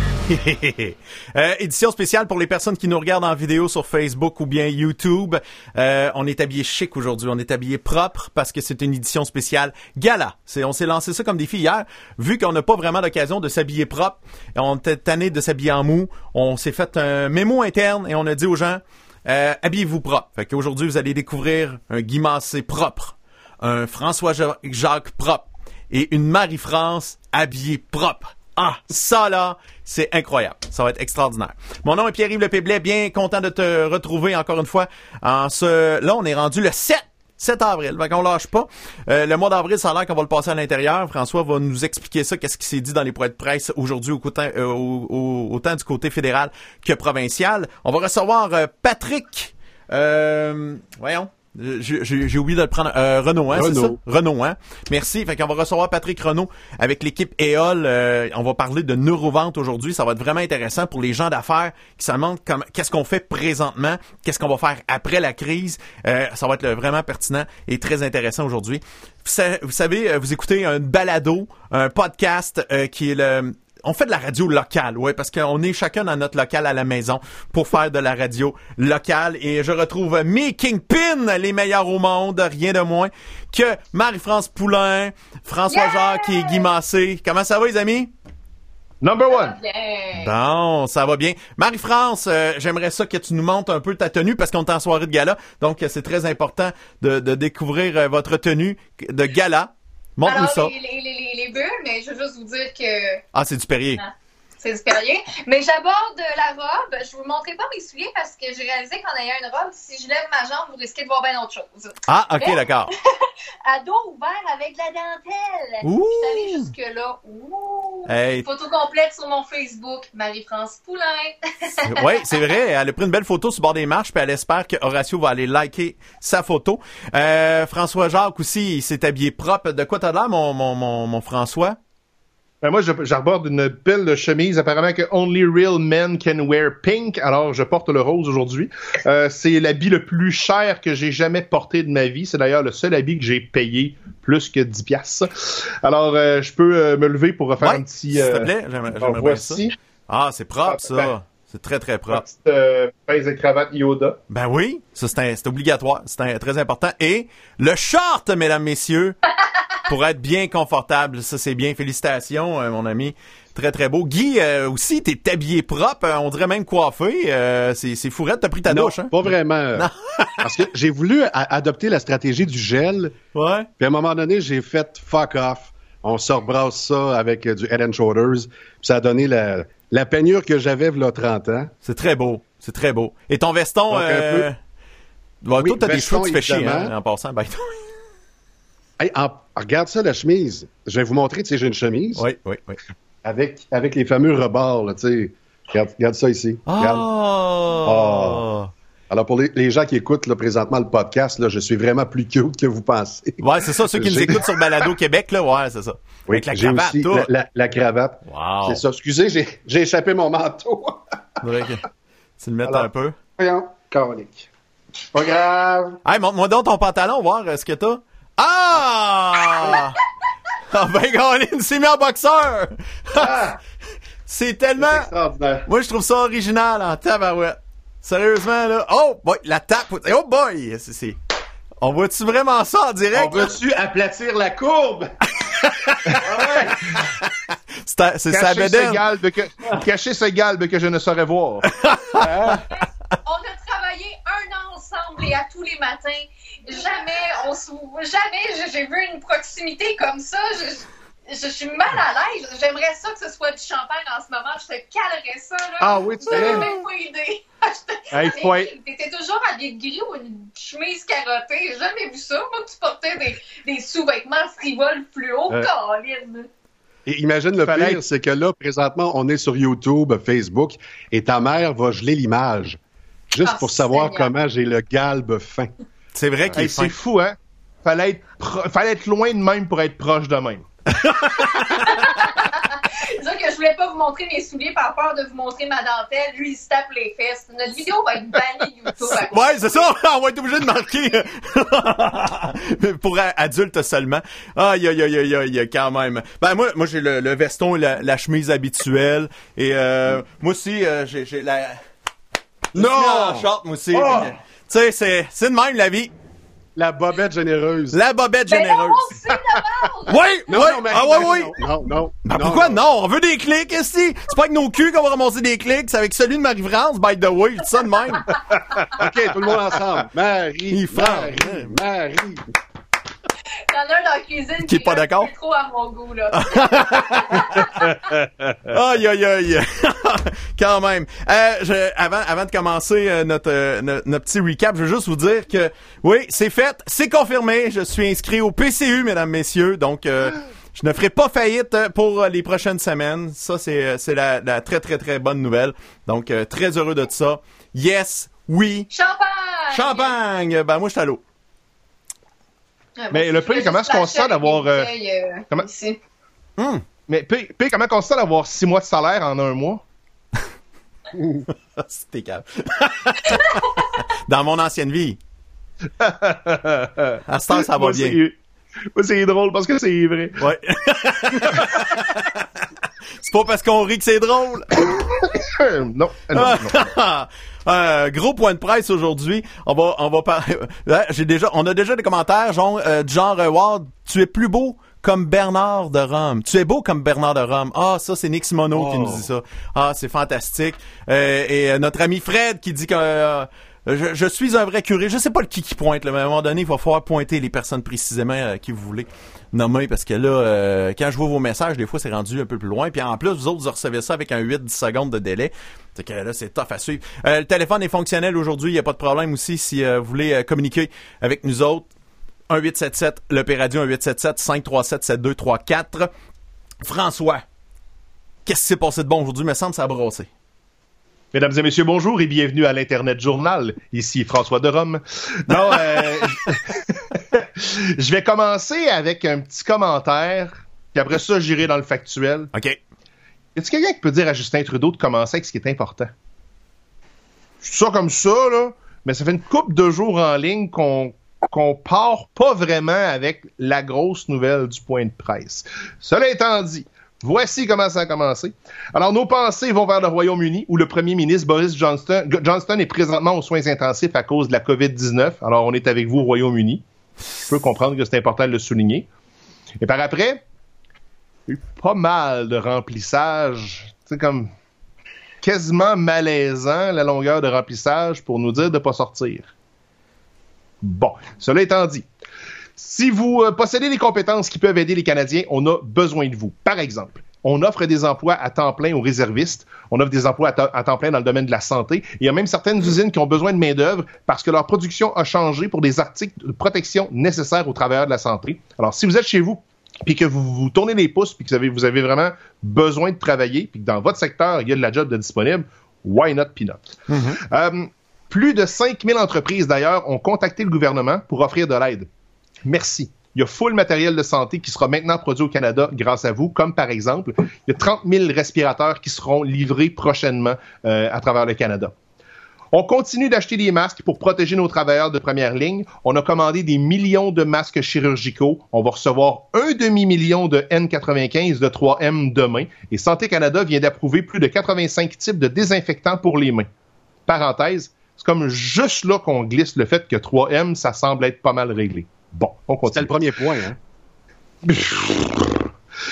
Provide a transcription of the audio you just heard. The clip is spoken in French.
Euh, édition spéciale pour les personnes qui nous regardent en vidéo sur Facebook ou bien YouTube. Euh, on est habillé chic aujourd'hui, on est habillé propre parce que c'est une édition spéciale gala. C'est, on s'est lancé ça comme défi hier, vu qu'on n'a pas vraiment l'occasion de s'habiller propre. On était tanné de s'habiller en mou. On s'est fait un mémo interne et on a dit aux gens euh, habillez-vous propre. Fait qu'aujourd'hui vous allez découvrir un Guy Massé propre, un François Jacques propre et une Marie-France habillée propre. Ah, ça là, c'est incroyable. Ça va être extraordinaire. Mon nom est Pierre-Yves Lepéblet, bien content de te retrouver encore une fois. En ce, là, on est rendu le 7 7 avril. Fait qu'on lâche pas. Euh, le mois d'avril, ça a qu'on va le passer à l'intérieur. François va nous expliquer ça, qu'est-ce qui s'est dit dans les points de presse aujourd'hui euh, autant, du côté fédéral que provincial. On va recevoir euh, Patrick. voyons. J'ai oublié de le prendre. Euh, Renault, hein, c'est ça? Renault, hein? Merci. Fait qu'on va recevoir Patrick Renault avec l'équipe EOL. Euh, on va parler de neurovente aujourd'hui. Ça va être vraiment intéressant pour les gens d'affaires qui se demandent qu'est-ce qu'on fait présentement, qu'est-ce qu'on va faire après la crise? Euh, ça va être vraiment pertinent et très intéressant aujourd'hui. Vous savez, vous écoutez un balado, un podcast qui est le on fait de la radio locale, ouais, parce qu'on est chacun dans notre local à la maison pour faire de la radio locale. Et je retrouve mes Kingpin, les meilleurs au monde, rien de moins que Marie-France Poulain, François Jacques et Guy Massé. Comment ça va, les amis? Number one. Bon, ça va bien. Marie-France, euh, j'aimerais ça que tu nous montres un peu ta tenue parce qu'on est en soirée de gala. Donc, c'est très important de, découvrir euh, votre tenue de gala. Montre-nous ça. Les, les, les, bulles, mais je veux juste vous dire que. Ah, c'est du Perrier. C'est du Perrier. Mais j'aborde la robe. Je vous montrerai pas mes souliers parce que j'ai réalisé qu'en ayant une robe, si je lève ma jambe, vous risquez de voir bien autre chose. Ah, ok, d'accord. à dos ouvert avec de la dentelle. Ouh. Je suis allée jusque-là. Ouh. Hey. Photo complète sur mon Facebook, Marie-France Poulain. oui, c'est vrai. Elle a pris une belle photo sur le bord des marches, puis elle espère que Horatio va aller liker sa photo. Euh, François Jacques aussi, il s'est habillé propre. De quoi t'as l'air, mon, mon, mon, mon François? Ben moi, j'arborde une belle chemise. Apparemment que Only Real Men Can Wear Pink. Alors, je porte le rose aujourd'hui. Euh, c'est l'habit le plus cher que j'ai jamais porté de ma vie. C'est d'ailleurs le seul habit que j'ai payé plus que 10 piastres. Alors, euh, je peux euh, me lever pour refaire un petit... s'il te plaît, j'aimerais voici. Ça. Ah, c'est propre, ça. Ben, c'est très, très propre. Petite euh, et cravate Yoda. Ben oui, ça c'est obligatoire. C'est très important. Et le short, mesdames, messieurs, pour être bien confortable. Ça, c'est bien. Félicitations, euh, mon ami. Très, très beau. Guy, euh, aussi, t'es habillé propre. Euh, on dirait même coiffé. c'est fourrette. T'as pris ta douche, hein? pas vraiment. Parce que j'ai voulu adopter la stratégie du gel. Ouais. Puis à un moment donné, j'ai fait fuck off. On se rebrasse ça avec du Head and Shoulders. Puis ça a donné la, la peignure que j'avais a 30 ans. C'est très beau. C'est très beau. Et ton veston... Donc, euh... Bon, toi, t'as des cheveux, tu fais chier, hein, en passant. Hey, regarde ça, la chemise. Je vais vous montrer, tu sais, j'ai une chemise. Oui, oui, oui. Avec, avec les fameux rebords, là, tu sais. Regarde, regarde, ça ici. Regarde. Oh. Alors, pour les, gens qui écoutent là, présentement le podcast, là, je suis vraiment plus cute que vous pensez. Ouais, c'est ça. Ceux qui nous écoutent sur Balado Québec, là, ouais, c'est ça. Oui, avec la cravate, aussi La, la, cravate. Wow. C'est ça. Excusez, j'ai échappé mon manteau. que tu le mettes un peu. Voyons, colique. Pas grave. Hey, montre-moi donc ton pantalon, voir ce que t'as? Ah! Ah ben, Colin, c'est mis en boxeur! Ah! c'est tellement... Moi, je trouve ça original en tabarouette. Sérieusement, là. Oh, boy, la tape. Oh, boy! C'est... On voit-tu vraiment ça en direct? On voit-tu aplatir la courbe? c'est c'est sa galbe que, cacher ce galbe que je ne saurais voir. Hein? On a travaillé un an ensemble et à tous les matins, jamais on jamais j'ai vu une proximité comme ça. Je, je, suis mal à l'aise. J'aimerais ça que ce soit du champagne en ce moment. Je te calerais ça. Là. Ah oui, tu sais. même pas idée. hey, T'étais toujours habillé de gris ou une chemise carottée. J'ai jamais vu ça. Moi, tu portais des, des sous-vêtements frivoles fluo. Euh. Et imagine le pire, c'est que là, présentement, on est sur YouTube, Facebook, et ta mère va geler l'image. Juste ah, pour savoir comment j'ai le galbe fin. C'est vrai qu'il est C'est fou, hein? Fallait être, Fallait être loin de même pour être proche de même. dire que je voulais pas vous montrer mes souliers par peur de vous montrer ma dentelle. Lui, il se tape les fesses. Notre vidéo va être bannie YouTube. Ouais, c'est ça. On va être obligé de marquer pour adultes seulement. Aïe, aïe, aïe, aïe, aïe, quand même. Ben moi, moi j'ai le, veston et la, chemise habituelle. Et euh, moi aussi, euh, j'ai la. Non. short, moi aussi. Oh! Tu sais, c'est c'est de même la vie. La bobette généreuse. La bobette mais généreuse. Non, oui, oui. ah oui, oui. Non, non. Ben pourquoi non, On veut des clics, ici. C'est pas avec nos culs qu'on va ramasser des clics, c'est avec celui de Marie-France, by the way. C'est ça de même. OK, tout le monde ensemble. Marie, Marie, Marie. Il y en a un dans la cuisine qui, est pas d'accord? trop à mon goût, là. aïe, aïe, aïe. Quand même. Euh, avant, avant de commencer euh, notre, euh, notre, petit recap, je veux juste vous dire que, oui, c'est fait, c'est confirmé. Je suis inscrit au PCU, mesdames, messieurs. Donc, je ne ferai pas faillite pour les prochaines semaines. Ça, c'est, c'est la, la, très, très, très bonne nouvelle. Donc, très heureux de ça. Yes, oui. Champagne! Champagne! Ben, moi, je suis à l'eau. Mais le P, comment est-ce qu'on se sent d'avoir. Euh, comment... Hmm. Mais P, comment on se sent d'avoir six mois de salaire en un mois? C'était calme. Dans mon ancienne vie. à ce temps, ça va bien. C'est drôle parce que c'est vrai. Ouais. c'est pas parce qu'on rit que c'est drôle. non, non, non. Euh, gros point de presse aujourd'hui. On va, on va parler. J'ai déjà, on a déjà des commentaires genre, euh, genre Ward, tu es plus beau comme Bernard de Rome. Tu es beau comme Bernard de Rome. Ah, ça, c'est Nick Simoneau qui nous dit ça. Ah, c'est fantastique. Euh, et notre ami Fred qui dit que je, suis un vrai curé. Je sais pas le qui qui pointe, mais à un moment donné, il va falloir pointer les personnes précisément euh, qui vous voulez nommer, parce que là, euh, quand je vois vos messages, des fois, c'est rendu un peu plus loin. Puis en plus, vous autres, vous recevez ça avec un 8-10 secondes de délai. C'est que là, c'est tough à suivre. Euh, le téléphone est fonctionnel aujourd'hui. Il n'y a pas de problème aussi si vous voulez communiquer avec nous autres. 1877, le Péradio 1877 537 7234. François, qu'est-ce qui s'est passé de bon aujourd'hui? Me semble ça a brossé. Mesdames et messieurs, bonjour et bienvenue à l'Internet Journal. Ici François de Rome. Non, euh, je vais commencer avec un petit commentaire, puis après ça, j'irai dans le factuel. OK. Y a-t-il quelqu'un qui peut dire à Justin Trudeau de commencer avec ce qui est important? Ça comme ça, là, mais ça fait une couple de jours en ligne qu'on qu'on part pas vraiment avec la grosse nouvelle du point de presse. Cela étant dit, Voici comment ça a commencé. Alors, nos pensées vont vers le Royaume-Uni, où le premier ministre Boris Johnston est présentement aux soins intensifs à cause de la COVID-19. Alors, on est avec vous au Royaume-Uni. Je peux comprendre que c'est important de le souligner. Et par après, a eu pas mal de remplissage. C'est comme quasiment malaisant la longueur de remplissage pour nous dire de ne pas sortir. Bon, cela étant dit, si vous euh, possédez des compétences qui peuvent aider les Canadiens, on a besoin de vous. Par exemple, on offre des emplois à temps plein aux réservistes. On offre des emplois à, temps plein dans le domaine de la santé. Il y a même certaines usines qui ont besoin de main-d'œuvre parce que leur production a changé pour des articles de protection nécessaires aux travailleurs de la santé. Alors, si vous êtes chez vous puis que vous vous tournez les pouces puis que vous avez, vous avez vraiment besoin de travailler puis que dans votre secteur, il y a de la job de disponible, why not peanut? Euh, plus de 5000 entreprises, d'ailleurs, ont contacté le gouvernement pour offrir de l'aide. Merci. Il y a full matériel de santé qui sera maintenant produit au Canada grâce à vous, comme par exemple, il y a 30 000 respirateurs qui seront livrés prochainement euh, à travers le Canada. On continue d'acheter des masques pour protéger nos travailleurs de première ligne. On a commandé des millions de masques chirurgicaux. On va recevoir un demi-million de N95 de 3M demain. Et Santé Canada vient d'approuver plus de 85 types de désinfectants pour les mains. Parenthèse, c'est comme juste là qu'on glisse le fait que 3M, ça semble être pas mal réglé. Bon, on continue. C'est le premier point. Hein?